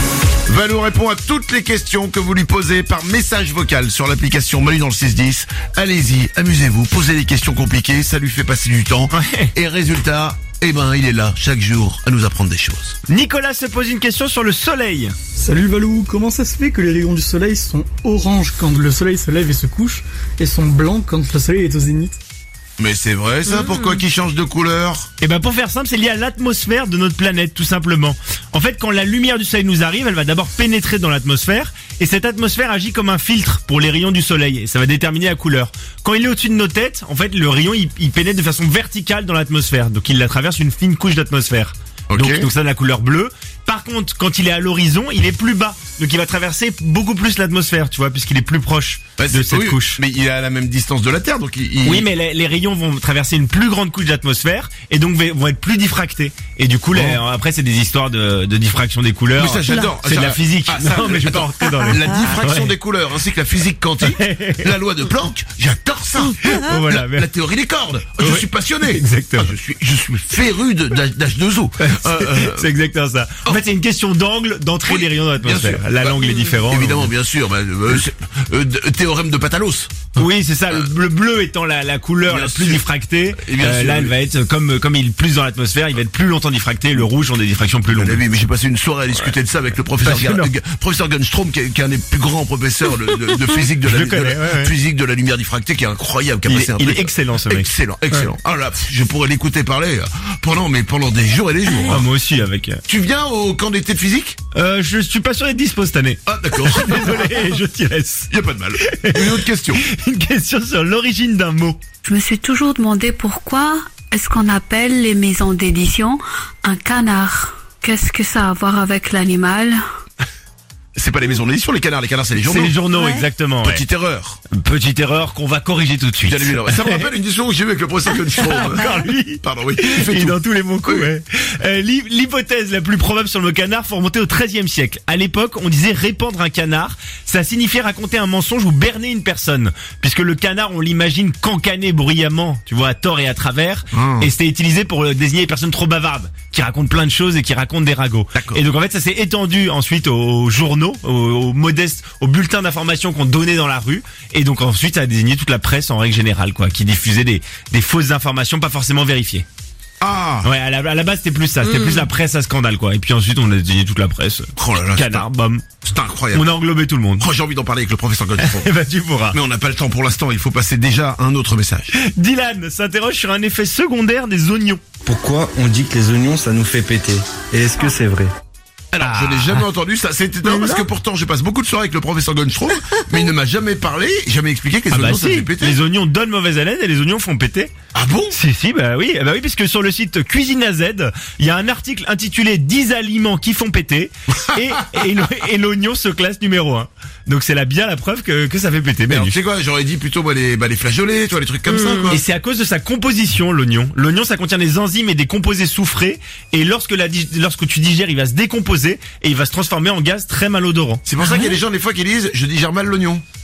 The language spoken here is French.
Valou répond à toutes les questions que vous lui posez par message vocal sur l'application Manu dans le 610. Allez-y, amusez-vous, posez des questions compliquées, ça lui fait passer du temps. Et résultat, eh ben, il est là chaque jour à nous apprendre des choses. Nicolas se pose une question sur le soleil. Salut Valou, comment ça se fait que les rayons du soleil sont oranges quand le soleil se lève et se couche et sont blancs quand le soleil est au zénith Mais c'est vrai ça, Mmh. pourquoi qu'il change de couleur Et ben pour faire simple, c'est lié à l'atmosphère de notre planète tout simplement. En fait, quand la lumière du soleil nous arrive, elle va d'abord pénétrer dans l'atmosphère et cette atmosphère agit comme un filtre pour les rayons du soleil et ça va déterminer la couleur. Quand il est au-dessus de nos têtes, en fait, le rayon il, il pénètre de façon verticale dans l'atmosphère, donc il la traverse une fine couche d'atmosphère. Ok. Donc, donc ça la couleur bleue. Par contre, quand il est à l'horizon, il est plus bas, donc il va traverser beaucoup plus l'atmosphère, tu vois, puisqu'il est plus proche Bah, de c'est- cette oui, couche. Mais il est à la même distance de la Terre, donc il... il- Oui, mais les, les rayons vont traverser une plus grande couche d'atmosphère et donc va- vont être plus diffractés. Et du coup, les- euh, après, c'est des histoires de, de diffraction des couleurs. Mais ça, j'adore. C'est de la Ça- physique. Ah, ça- non, mais je vais pas rentrer dans les... La diffraction Ouais. des couleurs ainsi que la physique quantique, la loi de Planck, j'adore ça. Bon, Oh, voilà, la, mais- la théorie des cordes, je Ouais. suis passionné. Exactement. Ah, je suis, je suis féru de- d'H2O. Euh, euh, C'est exactement ça. En fait, c'est une question d'angle d'entrée Oui, des rayons dans bien l'atmosphère. sûr. La Bah, langue est différente. Évidemment, bien sûr. bah, euh, c'est- euh, d- théorème de Patalos. Oui, c'est ça. Le, le bleu étant la, la couleur Euh, Bien la plus sûr. diffractée. euh, Et bien sûr, là, elle oui. va être comme comme il est plus dans l'atmosphère, il va être plus longtemps diffracté. Le rouge ont des diffractions plus Vous longues. l'avez vu, mais j'ai passé une soirée à discuter de ça avec le professeur, Gar- Passionnant. Gu- professeur Gunstrom, qui est, qui est un des plus grands professeurs de, de- de physique de Je la, le de la- connais, ouais, ouais. physique de la lumière diffractée, qui est incroyable. qui a Il passé est, un il est truc- excellent ce mec. Excellent, excellent. Ah là, pff, je pourrais l'écouter parler euh, pendant, mais pendant des jours et des jours. Ah, hein. moi aussi avec. euh, Tu viens au camp d'été de physique Euh, je suis pas sûr d'être dispo cette année. Ah d'accord. Désolé, je t'y laisse. Y a pas de mal. Une autre question. Une question sur l'origine d'un mot. Je me suis toujours demandé pourquoi est-ce qu'on appelle les maisons d'édition un canard. Qu'est-ce que ça a à voir avec l'animal C'est pas les maisons d'édition, les canards. Les canards, c'est les C'est journaux. les journaux, Ouais. exactement. ouais. Ah, Petite erreur. Petite erreur qu'on va corriger tout de suite. Bien évidemment. Ça me rappelle une discussion que j'ai eue avec le professeur Gunstrom. Encore lui. Pardon, oui. Il fait Ah, Il est tout. dans tous les bons coups. ouais. Euh, l'hy- L'hypothèse la plus probable sur le mot canard faut remonter au XIIIe siècle. À l'époque, on disait répandre un canard. Ça signifiait raconter un mensonge ou berner une personne. Puisque le canard, on l'imagine cancané bruyamment, tu vois, à tort et à travers. Ah. Et c'était utilisé pour euh, désigner les personnes trop bavardes, qui racontent plein de choses et qui racontent des ragots. D'accord. Et donc en fait, ça s'est étendu ensuite aux journaux, aux, aux modestes, aux bulletins d'information qu'on donnait dans la rue. Et donc ensuite, ça a désigné toute la presse en règle générale, quoi, qui diffusait des, des fausses informations pas forcément vérifiées. Ah. Ouais, à la, à la base, c'était plus ça. C'était plus la presse à scandale, quoi. Et puis ensuite, on a désigné toute la presse. Oh là là. c'est Canard, bam. un- C'est incroyable. On a englobé tout le monde. Oh, j'ai envie d'en parler avec le professeur Gunstrom. Eh ben, tu pourras. Mais on n'a pas le temps pour l'instant. Il faut passer déjà à un autre message. Dylan s'interroge sur un effet secondaire des oignons. Pourquoi on dit que les oignons ça nous fait péter Et est-ce que c'est vrai Alors, Ah. je n'ai jamais entendu ça. C'était étonnant parce que pourtant, je passe beaucoup de soirées avec le professeur Gunstrom, mais il ne m'a jamais parlé, jamais expliqué que les Ah bah oignons, ça si, fait péter. les oignons donnent mauvaise haleine et les oignons font péter. Ah bon Si, si, bah oui, eh bah oui, puisque sur le site Cuisine à Z, il y a un article intitulé 10 aliments qui font péter et, et l'o- et l'oignon se classe numéro 1. Donc c'est là bien la preuve que, que ça fait péter. Mais alors, Manu. tu sais quoi, j'aurais dit plutôt bah, les, bah, les flageolets, tu vois, les trucs comme ça, quoi. Mm. Et c'est à cause de sa composition, l'oignon. L'oignon, ça contient des enzymes et des composés soufrés. Et lorsque, la, dig- lorsque tu digères, il va se décomposer et il va se transformer en gaz très malodorant. C'est pour ça qu'il y a des gens des fois qui disent je digère mal l'oignon.